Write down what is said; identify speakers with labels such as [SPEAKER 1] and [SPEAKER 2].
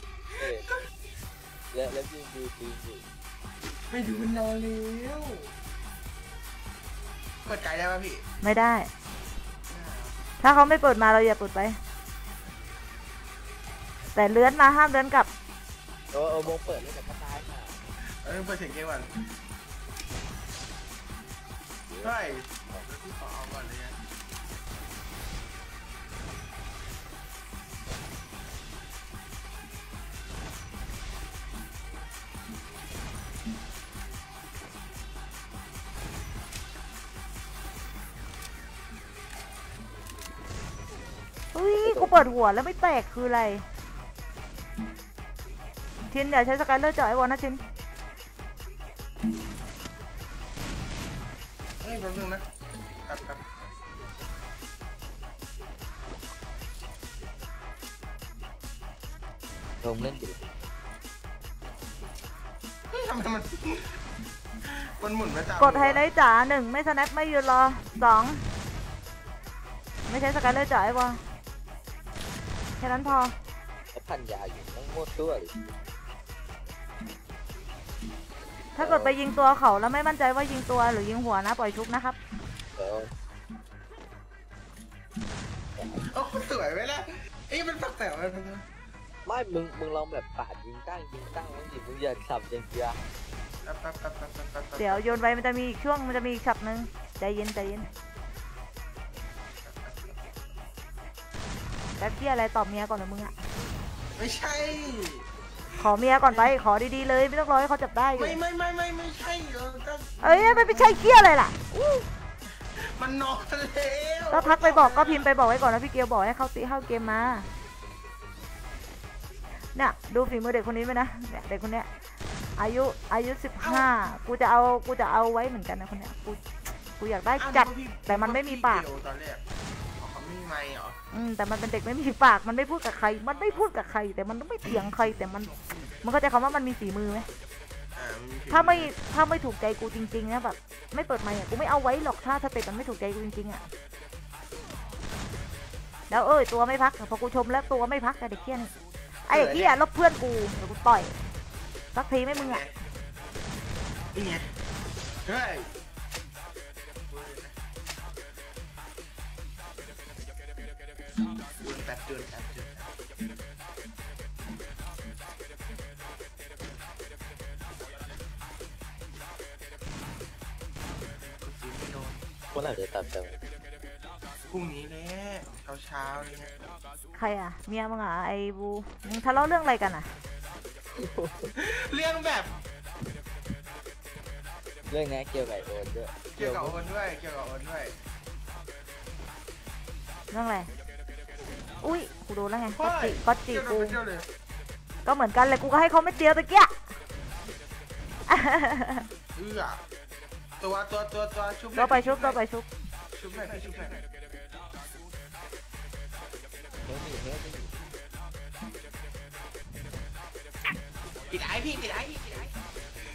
[SPEAKER 1] เออแล้วแล้วยิงดูตีนอยู่
[SPEAKER 2] ไม่ดูมันนอนแล้วเปิดไกลได้ป่ะพี่
[SPEAKER 3] ไม่ได้ ถ้าเขาไม่เปิดมาเราอย่าเปิดไป แต่เลื้อนมาห้ามเลื้อนกลับ
[SPEAKER 1] เออเออวงเปิดแล้วแต่ก็ตายค่ะ
[SPEAKER 2] เออเปิดเสียงเกมก่อนเฮ้ยพี่ขอเอาก่อนเลย
[SPEAKER 3] กูเปิดหัวแล้วไม่แตกคืออะไรชินอย่าใช้สกายเลอร์เจาะไอ้วอลนะชิน
[SPEAKER 2] เฮ้ยแป๊บนึงนะแป๊บแป๊บ
[SPEAKER 1] ลงเล่นอยู่
[SPEAKER 2] เฮ้ยทำไมมัน มันหมุนไม่ตาม
[SPEAKER 3] กดไฮไลท์จ๋าหนึ่งไม่สแนปไม่ยืนรอสองไม่ใช้สกายเลอร์เจาะไอ้วอลแค่นั้นพอ
[SPEAKER 1] แล้วพันยาอยู่ต้องมั่วตัวเลย
[SPEAKER 3] ถ้าเกิดไปยิงตัวเขาแล้วไม่มั่นใจว่ายิงตัวหรือยิงหัวนะ ปล่อยชุบนะครับ
[SPEAKER 1] เดี๋ยว
[SPEAKER 2] โอ้สวยไหมล่ะเอ้ยมันแปลกๆมันเป็น
[SPEAKER 1] ไม่มึงมึงลองแบบปาดยิงตั้งยิงตั้งมึงดิมึงอย่าสับอย่างเดียว
[SPEAKER 2] แป๊บแป๊บแป๊บแป๊บแป๊บแป๊บ
[SPEAKER 3] เดี๋ยวโยนไปมันจะมีอีกช่วงมันจะมีอีกฉับหนึ่งใจเย็นใจเย็น แป๊บเที่ยอะไรตอบเมียก่อนนะมึงอะ
[SPEAKER 2] ไม่ใช่
[SPEAKER 3] ขอเมียก่อนไป ขอดีๆเลย ไม่ต้องรอให้เขาจับได้อยู่
[SPEAKER 2] ไม่ไม่ไม่ไม่ไม่ใช่เออก็
[SPEAKER 3] เอ้ยมันไม่ใช่เที่ยอะไรล่ะ
[SPEAKER 2] มันนอนแล้ว
[SPEAKER 3] ก็ทักไปบอกก็พิมพ์ไปบอกไว้ก่อนนะพี่เกียวบอกให้เข้าตีเข้าเกมมาเนี่ยดูฝีมือเด็กคนนี้ไหมนะเนี่ยเด็กคนเนี้ยอายุอายุสิบห้ากูจะเอากูจะเอาไว้เหมือนกันนะคนเนี้ยกูกูอยากได้
[SPEAKER 2] อ้าว
[SPEAKER 3] จัด
[SPEAKER 2] แล้วพี่
[SPEAKER 3] แต่มันไม่มีปาก
[SPEAKER 2] พี่เตอนแรกอ๋อเขาไม่มีไมค์เหรอ
[SPEAKER 3] อืมแต่มันเป็นเด็กไม่มีปากมันไม่พูดกับใคร มันไม่พูดกับใคร แต่มันไม่เถียงใครแต่มัน มันก็จะคำว่ามันมีฝีมือไหม
[SPEAKER 2] อ่ามันฝี
[SPEAKER 3] ถ้าไม่ถ้าไม่ถูกใจกูจริงๆนะแบบไม่เปิดไมค์อะกูไม่เอาไว้หรอกถ้าสเต็ปมันไม่ถูกใจกูจริงๆอะแล้วเอ้ยตัวไม่พักอะพอกูชมแล้วตัวไม่พักแต่เด็กเที่ยนี่ไอ้เด็กเที่ยลบเพื่อนกูเดี๋ยวกูต่อยสักทีไหม่มึงอะ
[SPEAKER 2] นี่ไงเฮ้ย เดินแป๊บเดินแป๊บเดินแป๊บกูซื้อไม่โดน
[SPEAKER 1] คนไหนจะตัดจัง
[SPEAKER 2] พรุ่งนี้แหละเช้าเช้าๆเลยเนี่ย
[SPEAKER 3] ใครอะ เมียมึงอะไอ้บูมึงทะเลาะเรื่องอะไรกันอะ
[SPEAKER 2] เรื่องแบบ
[SPEAKER 1] เรื่องนี้เกี่ยวกับโอนด้วย
[SPEAKER 2] เกี่ยวกับโอนด้วย เกี่ยวกับโอนด้วย
[SPEAKER 3] เรื่องอะไร อุ้ยกูดูแล้วไงก็
[SPEAKER 2] เฮ้
[SPEAKER 3] จิ
[SPEAKER 2] ย
[SPEAKER 3] ก็จิ
[SPEAKER 2] เกี่ยวกับ
[SPEAKER 3] กู
[SPEAKER 2] โอนเที่ยวเลย
[SPEAKER 3] ก็เหมือนกันเลยกูก็ให้เขาไม่เดียวตะเกีย
[SPEAKER 2] เอื้อตัวตัวตัวตัวชุบ
[SPEAKER 3] ตัวไปชุบตัวไปชุบ
[SPEAKER 2] ชุบหน่อยพี่ชุบหน่อย
[SPEAKER 1] เฮ้ยนี่เฮ้ยนี่
[SPEAKER 2] ติดไอพี่ติดไอพี่ติดไอ